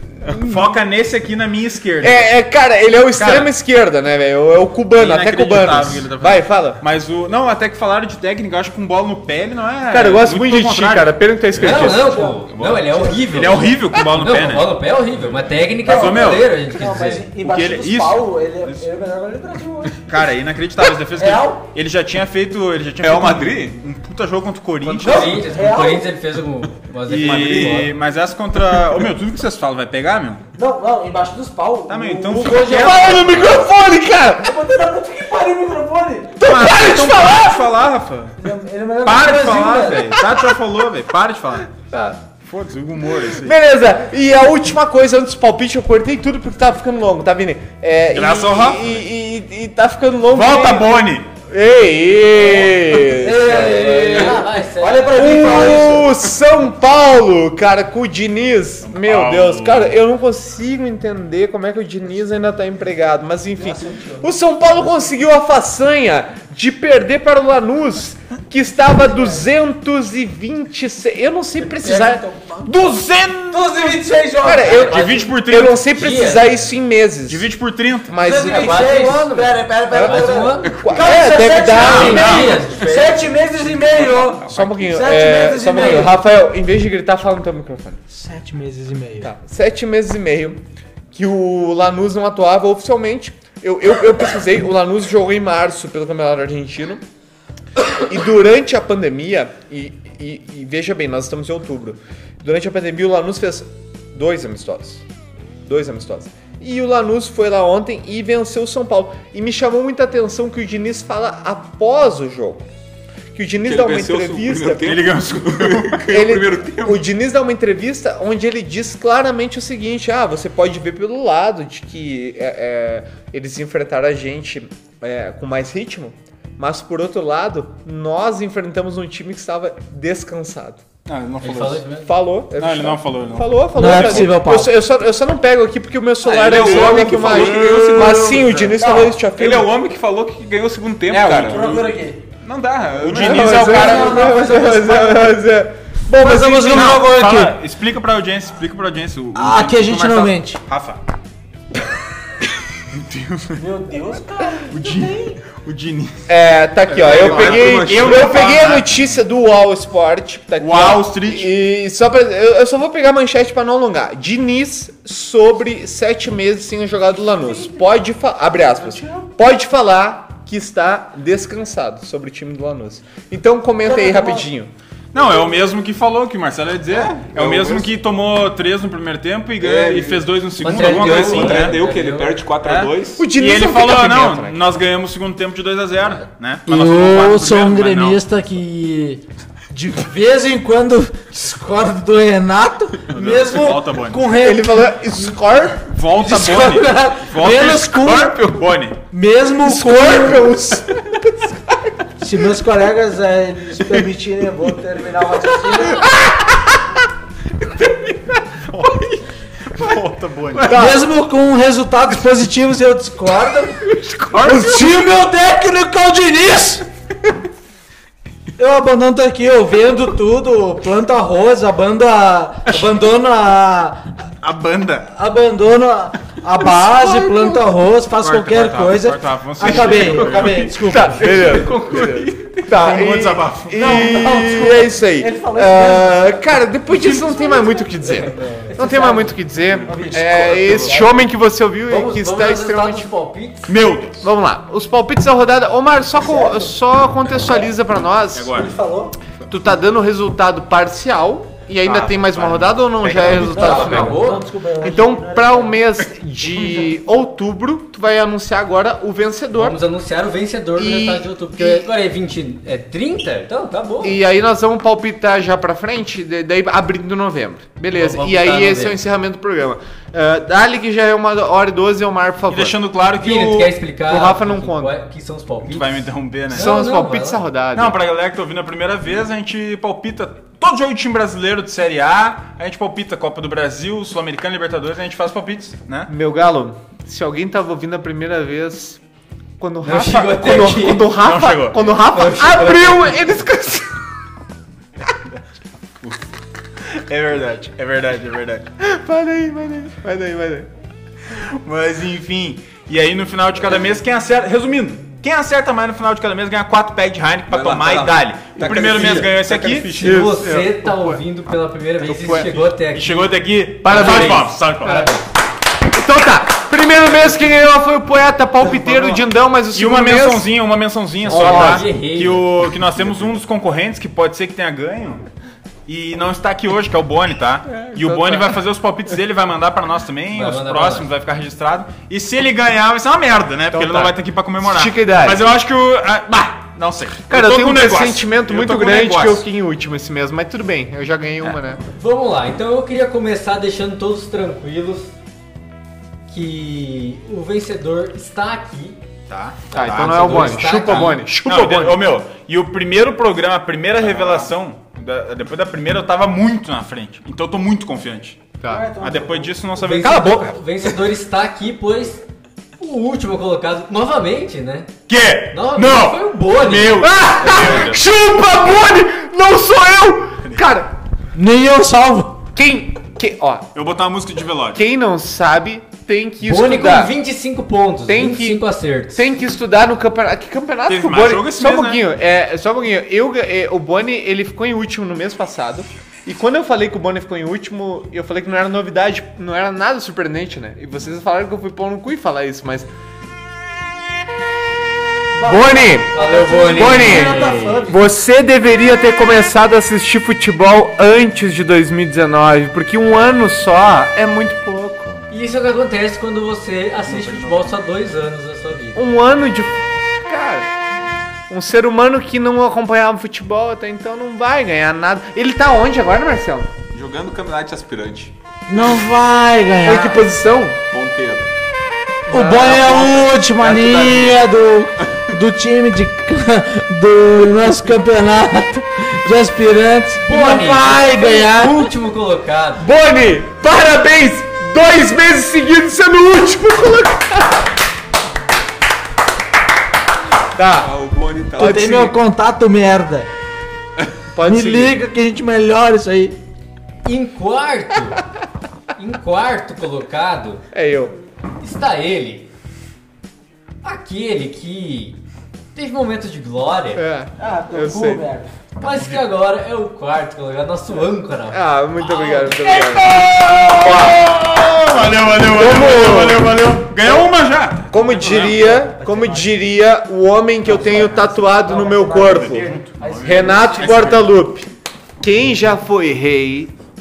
Foca nesse aqui na minha esquerda. É, é, cara, ele é o extremo Cara. esquerda, né, velho? É o cubano, até Inacreditável cubanos. que ele tá fazendo. Vai, fala. Mas o. Não, até que falaram de técnica, eu acho que com bola no pé ele não é. Cara, eu gosto muito, pelo de ti, contrário. cara. Pena que tu é esquerdista. Não, não, pô. Não, ele é horrível. tipo, Ele é horrível com bola no Não, pé, né? bola no pé é horrível. Uma técnica Mas, ô, é meu, goleiro, a gente quer Não, mas dizer. embaixo é. ele- dos isso- pau, ele, é- ele é o melhor goleiro do Brasil hoje. Cara, é inacreditável as defesas dele. Real? Ele já tinha feito. Ele já tinha Real feito um- Madrid? Um, puta jogo contra o Corinthians. Contra o Corinthians, contra é Real? o Corinthians ele fez um, umas E... e... Mas essa contra. Ô meu, tudo que vocês falam vai pegar, meu? Não, não, embaixo dos pau. Tá, meu, o então Hugo é fica hoje é quieto. Fala no microfone, cara! Botei na puta que pariu o microfone. Tá Rafa, então para de falar, Rafa. Ele é o melhor Para do de Brasil, falar, velho. velho. Tá, tu já falou, velho. Para de falar. Tá. Foda-se, Hugo Moura, esse aí. Beleza, e a última coisa antes do palpite, eu cortei tudo porque tava ficando longo, tá, Vini? É, Graças e- ao Rafa. E, e- e- e tá ficando longo. Volta, e... Boni! Ei, ei. Olha pra O São Paulo, cara, com o Diniz. meu Paulo. Deus, cara, eu não consigo entender como é que o Diniz ainda tá empregado. Mas enfim, o São Paulo conseguiu a façanha de perder para o Lanús, que estava 226. Eu não sei precisar. 200! 226 jogos. Cara, eu, Divide por 30. eu não sei precisar isso em meses. Divide por 30. Mas. quase 226. um ano. Pera, pera, pera. Mais um pera. ano. É, deve dar. anos. Não, não. 7 meses e meio. Só um pouquinho. Sete é, meses só e um pouquinho. meio. Rafael, em vez de gritar, fala no teu microfone. 7 meses e meio. Tá, sete meses e meio que o Lanús não atuava oficialmente. Eu, eu, eu pesquisei, o Lanús jogou em março pelo Campeonato Argentino. E durante a pandemia, e, e- e veja bem, nós estamos em outubro. Durante a pandemia, o Lanús fez dois amistosos. Dois amistosos. E o Lanús foi lá ontem e venceu o São Paulo. E me chamou muita atenção que o Diniz fala após o jogo. Que o Diniz Ele dá uma venceu o entrevista. primeiro tempo. Ele ganhou os Ele- primeiro tempo. O Diniz dá uma entrevista onde ele diz claramente o seguinte: ah, você pode ver pelo lado de que é, é, eles enfrentaram a gente é, com mais ritmo, mas por outro lado, nós enfrentamos um time que estava descansado. Não, ele não Ele falou falou isso. isso mesmo? Falou? Não, ele não falou, ele não. Falou, falou. Não é cara. possível, Paulo. Eu só, eu, só, eu só não pego aqui porque o meu celular ele é é o o homem homem que que mais. falou que ganhou o segundo Mas sim, o Diniz falou isso, te Ele é afirmo. o homem que falou que ganhou o segundo tempo, É, o cara. Procura aqui. Não dá. O Diniz é o cara- Não, não, mas é, mas é, mas é. Bom, mas vamos no Não, jogo aqui. fala, explica pra audiência, explica pra audiência. o- o Ah, time um aqui a gente começa- não mente. Rafa. Meu Deus, cara. O Diniz. O Diniz. É, tá aqui, ó. Eu Olha, peguei, como eu, achou. eu peguei a notícia do Wall Sport. Tá aqui, Wall ó. Street. E só pra, eu, eu só vou pegar a manchete pra não alongar. Diniz sobre sete meses sem jogar do Lanús. Pode fa- abre aspas. Pode falar que está descansado sobre o time do Lanús. Então comenta aí rapidinho. Não, é o mesmo que falou, que o Marcelo ia dizer. É, o mesmo É, que tomou três no primeiro tempo e, ganha- e fez dois no segundo, André alguma deu, coisa assim, André né? André deu é que ele Deu. perde 4x2. O E Diniz é ele não fica falou, "Ah, pimenta, não, né? nós ganhamos o segundo tempo de 2x0, né? Mas nós tomamos quatro Eu no sou um primeiro, mas não. gremista que de vez em quando discordo do Renato, mesmo Volta, Boni. com Ele re... falou score, Volta, Boni. Discordo- Volta, Menos com- Scorpio, Boni. mesmo Scorpions. com se meus colegas eh, eles permitirem eu vou terminar o raciocínio. Volta, Boni. Mesmo com resultados positivos eu discordo. O time meu técnico é o Diniz. Eu abandono tudo aqui, eu vendo tudo, planto arroz, abando a- abandono a, A banda. abandono a, a base, planta arroz, faço Corta, qualquer corta, coisa. corta, vamos seguir. acabei, acabei, desculpa. Tá, beleza. Tá, Tem um e, desabafo. e é isso aí. Ele falou isso Ah, cara, depois disso não tem mais muito o que dizer. Não tem mais muito o que dizer. É, este homem que você ouviu e que está extremamente. palpites. Meu Deus. Vamos lá, os palpites da rodada. Omar, só, co- só contextualiza pra nós. Agora. Falou? Tu tá dando resultado parcial e ainda tem mais uma rodada ou não já é resultado final? Acabou? Desculpa, eu- Então, pra o mês de outubro, tu vai anunciar agora o vencedor. Vamos anunciar o vencedor do E- resultado de YouTube. Porque e- agora é 20. É 30? Então tá bom. E aí nós vamos palpitar já pra frente, de- daí abrindo novembro. Beleza. Vamos E aí palpitar esse é o novembro. encerramento do programa. Ah, Dali que já é uma hora e 12, Omar, por E favor. deixando claro que Vini, tu o... quer explicar? o Rafa não que- conta. qual é- que são os palpites? Tu vai me interromper, né? São Não, os não, palpites da vai lá. rodada. Não, pra galera que tá ouvindo a primeira vez, a gente palpita todo jogo de time brasileiro de Série A, a gente palpita Copa do Brasil, Sul-Americana, Libertadores, a gente faz palpites, né? Meu galo, se alguém tava ouvindo a primeira vez, quando o Rafa. chegou até Quando, aqui. quando o Não Rafa, chegou. quando o Rafa abriu, eles cancelaram. É verdade, é verdade, é verdade. Vai daí, vai daí, vai daí, vai daí. Mas enfim, e aí no final de cada mês, quem acerta. Resumindo, quem acerta mais no final de cada mês ganha 4 packs de Heineken pra Vai lá, tomar vai e lá. dali. O Taca primeiro a mês ficha, ganhou esse taca a aqui. ficha. Se você tá ouvindo pela primeira vez e chegou até E aqui. Chegou até aqui. Parabéns, salve de palmas, salve de palmas. Então tá. Primeiro mês quem ganhou foi o poeta palpiteiro Dindão, mas o E segundo uma mês- mençãozinha, uma mençãozinha só, Ó, né? tá? errei. Que, o, que nós temos um dos concorrentes que pode ser que tenha ganho. E não está aqui hoje, que é o Boni, tá? e o então Boni tá. vai fazer os palpites dele, vai mandar pra nós também, Vai os mandar pra próximos, nós. vai ficar registrado. E se ele ganhar, vai ser uma merda, né? Porque ele tá. não vai estar aqui pra comemorar. Estica a idade. Mas eu acho que o. ah, bah, não sei. Cara, eu, tô tenho com um negócio. ressentimento Eu muito tô com um grande que eu negócio. É. fiquei em último esse mesmo, mas tudo bem, eu já ganhei uma, né? Vamos lá, então eu queria começar deixando todos tranquilos que o vencedor está aqui. Tá, Tá, então não é o dois, Boni. tá, Chupa o tá. Boni, chupa Não, o Boni. ô, meu, e o primeiro programa, a primeira revelação, da- depois da primeira eu tava muito na frente. Então eu tô muito confiante. Tá. Mas depois disso não sabia. Vencedor- Cala a boca. O vencedor está aqui, pois o último colocado, novamente, né? Que? Não, não! foi né? o Boni. Meu! Meu Deus. Ah! Chupa Boni! Não sou eu! Cara, Nem eu salvo. quem. quem ó, Eu vou botar uma música de velório. quem não sabe tem que Boni com estudar. 25 pontos, Tem que- 25 acertos. Tem que estudar no campeonato. Que campeonato Teve que o mais Boni. jogo esse só um mês, né? pouquinho, é, só um pouquinho. Eu, ga- é, o Boni, ele ficou em último no mês passado. E quando eu falei que o Boni ficou em último, eu falei que não era novidade, não era nada surpreendente, né? E vocês falaram que eu fui pôr no cu e falar isso, mas. Boni! Valeu, Boni. tá Boni, você deveria ter começado a assistir futebol antes de 2019, porque um ano só é muito pouco. E isso é o que acontece quando você assiste futebol só dois anos da sua vida. um ano de. Cara, um ser humano que não acompanhava futebol até então não vai ganhar nada. Ele tá onde agora, Marcelo? Jogando campeonato de aspirante. Não vai Em que ganhar. posição? Ponteiro. É O Boni é o último linha do, do time de, do nosso campeonato de aspirantes. Boni, Não vai ganhar. Último colocado. Boni, parabéns! Dois meses seguidos sendo o último colocado! Tá, Ah, o Boni tá. Tu tem meu contato, merda. pode Me seguir. liga que a gente melhora isso aí. Em quarto, em quarto colocado, É eu. está ele. Aquele que teve momentos de glória, É. Ah, Eu cu, sei. velho. mas que agora é o quarto colocado, nosso âncora. Ah, muito obrigado, muito obrigado. Valeu, valeu, valeu, valeu, valeu, valeu. Ganhou uma já. Como diria, como diria o homem que eu tenho tatuado no meu corpo, Renato Portaluppi. Quem já foi rei